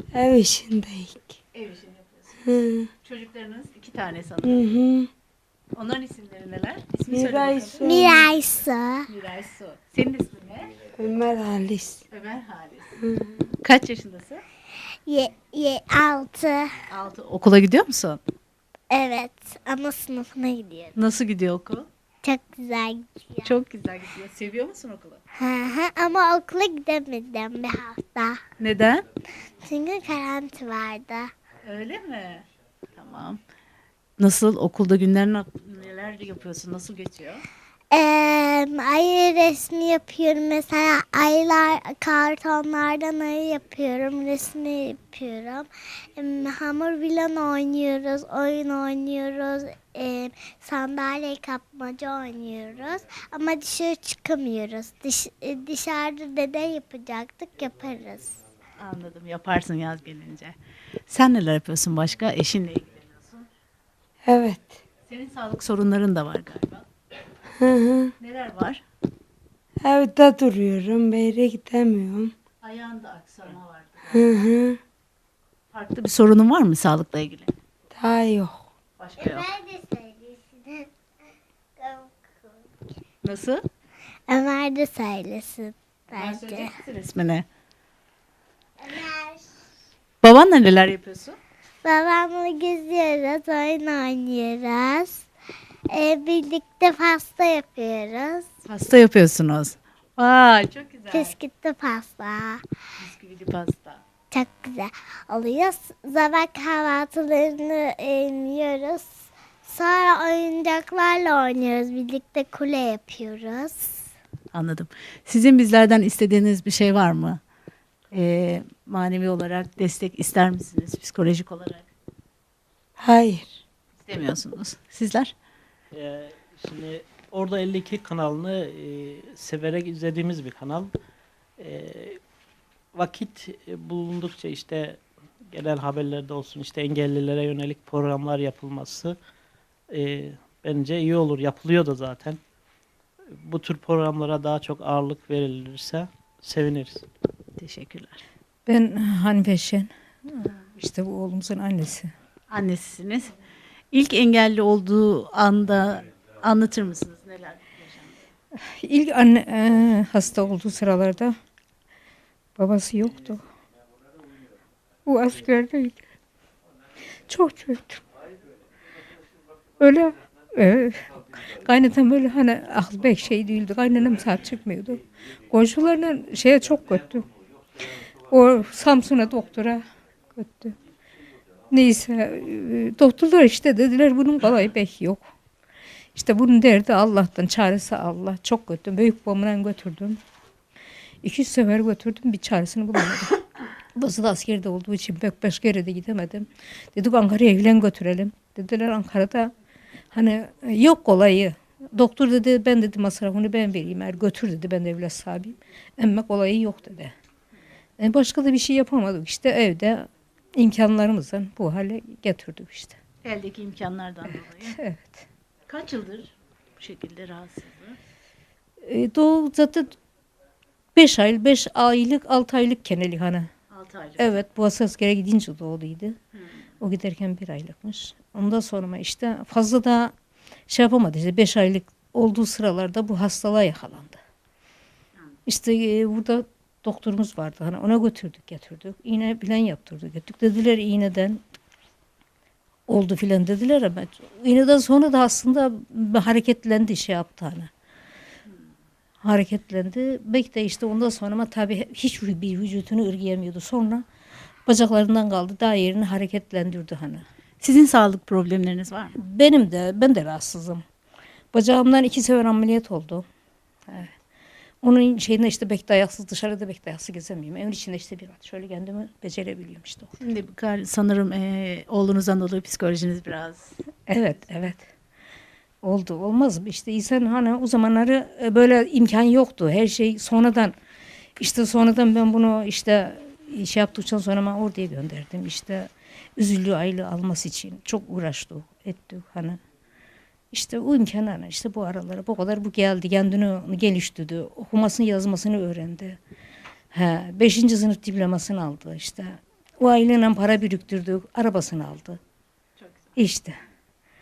Ev işindeyik. Ev işini yapıyorsunuz. Hı Çocuklarınız iki tane sanırım. hı. hı. Onların isimleri neler? İsmi söyle Miray bakalım. Su, Miray Su. Miray Su. Senin ismin ne? Ömer Halis. Ömer Halis. Kaç yaşındasın? Ye, ye, altı. Altı. Okula gidiyor musun? Evet. Ana sınıfına gidiyorum. Nasıl gidiyor okul? Çok güzel gidiyor. Çok güzel gidiyor. Seviyor musun okulu? Hı hı, Ama okula gidemedim bir hafta. Neden? Çünkü karantina vardı. Öyle mi? Tamam. Nasıl okulda günlerin neler yapıyorsun? Nasıl geçiyor? Ee, ayı resmi yapıyorum. Mesela ayılar kartonlardan ayı yapıyorum. Resmi yapıyorum. Em, hamur bilan oynuyoruz. Oyun oynuyoruz. Em, sandalye kapmaca oynuyoruz. Ama dışarı çıkamıyoruz. Dış, e, dışarıda dede yapacaktık yaparız. Anladım. Yaparsın yaz gelince. Sen neler yapıyorsun başka? Eşinle ilgileniyorsun. Evet. Senin sağlık sorunların da var galiba. Hı hı. Neler var? Evde duruyorum. Bir yere gidemiyorum. Ayağında aksama vardı. Hı hı. Farklı bir sorunun var mı sağlıkla ilgili? Daha yok. Başka yok. Ömer de söylesin. Nasıl? Ömer de söylesin. Ben Bence. söyleyecek misin ismini? Ömer. Babanla neler yapıyorsun? Babamla geziyoruz, oyun oynuyoruz. Ee, birlikte pasta yapıyoruz. Pasta yapıyorsunuz. Vay çok güzel. Bisküvitli pasta. Bisküvili pasta. Çok güzel oluyor. Sabah kahvaltılarını e, yiyoruz. Sonra oyuncaklarla oynuyoruz. Birlikte kule yapıyoruz. Anladım. Sizin bizlerden istediğiniz bir şey var mı? Ee, manevi olarak destek ister misiniz? Psikolojik olarak Hayır. istemiyorsunuz. Sizler? Ee, şimdi orada 52 kanalını e, severek izlediğimiz bir kanal. Ee, vakit e, bulundukça işte genel haberlerde olsun işte engellilere yönelik programlar yapılması e, bence iyi olur. Yapılıyor da zaten. Bu tür programlara daha çok ağırlık verilirse seviniriz. Teşekkürler. Ben Hanife Şen. İşte bu oğlumuzun annesi. Annesisiniz. İlk engelli olduğu anda anlatır mısınız neler? İlk anne e, hasta olduğu sıralarda babası yoktu. Bu askerdeydi. Çok çöktüm. Öyle e, kaynatam böyle hani aklı pek şey değildi. Kaynanam sahip çıkmıyordu. Komşularla şeye çok kötü. O Samsun'a doktora götürdü. Neyse e, doktorlar işte dediler bunun kolayı pek yok. İşte bunun derdi Allah'tan, çaresi Allah. Çok kötü. Büyük babamla götürdüm. İki sefer götürdüm, bir çaresini bulamadım. Babası da askerde olduğu için pek başka yere de gidemedim. Dedik Ankara'ya evlen götürelim. Dediler Ankara'da hani yok kolayı. Doktor dedi ben dedi masrafını ben vereyim. Eğer götür dedi ben de evlat sahibiyim. Emmek olayı yok dedi. E, başka da bir şey yapamadık. İşte evde imkanlarımızdan bu hale getirdik işte. Eldeki imkanlardan dolayı. Evet. Kaç yıldır bu şekilde rahatsızlığı? E, doğu zaten 5 ay, 5 aylık, 6 aylık keneli hani. 6 aylık. Evet, bu askere gidince doğduydu. O giderken bir aylıkmış. Ondan sonra işte fazla da şey yapamadı. İşte 5 aylık olduğu sıralarda bu hastalığa yakalandı. İşte e, burada doktorumuz vardı. Hani ona götürdük, getirdik. İğne bilen yaptırdık. Götürdük. Dediler iğneden oldu filan dediler ama iğneden sonra da aslında hareketlendi şey yaptı hani hareketlendi. Belki de işte ondan sonra ama tabii hiç bir vücudunu ırgayamıyordu. Sonra bacaklarından kaldı. Daha yerini hareketlendirdi hani. Sizin sağlık problemleriniz var mı? Benim de, ben de rahatsızım. Bacağımdan iki sefer ameliyat oldu. Evet. Onun şeyinde işte bek dayaksız, dışarıda bek dayaksız gezemiyorum. Evin içinde işte bir rahat şöyle kendimi becerebiliyorum işte. Şimdi gal- sanırım eee oğlunuzdan dolayı psikolojiniz biraz Evet, evet. Oldu, olmaz mı? İşte insan hani o zamanları e, böyle imkan yoktu. Her şey sonradan, işte sonradan ben bunu işte şey yaptıktan sonra ben oraya gönderdim. İşte üzüllü aylığı alması için çok uğraştık, ettik hani. İşte o imkanlarla işte bu aralara bu kadar bu geldi, kendini geliştirdi, okumasını yazmasını öğrendi. He, beşinci sınıf diplomasını aldı işte. O aylığıyla para biriktirdik, arabasını aldı. İşte.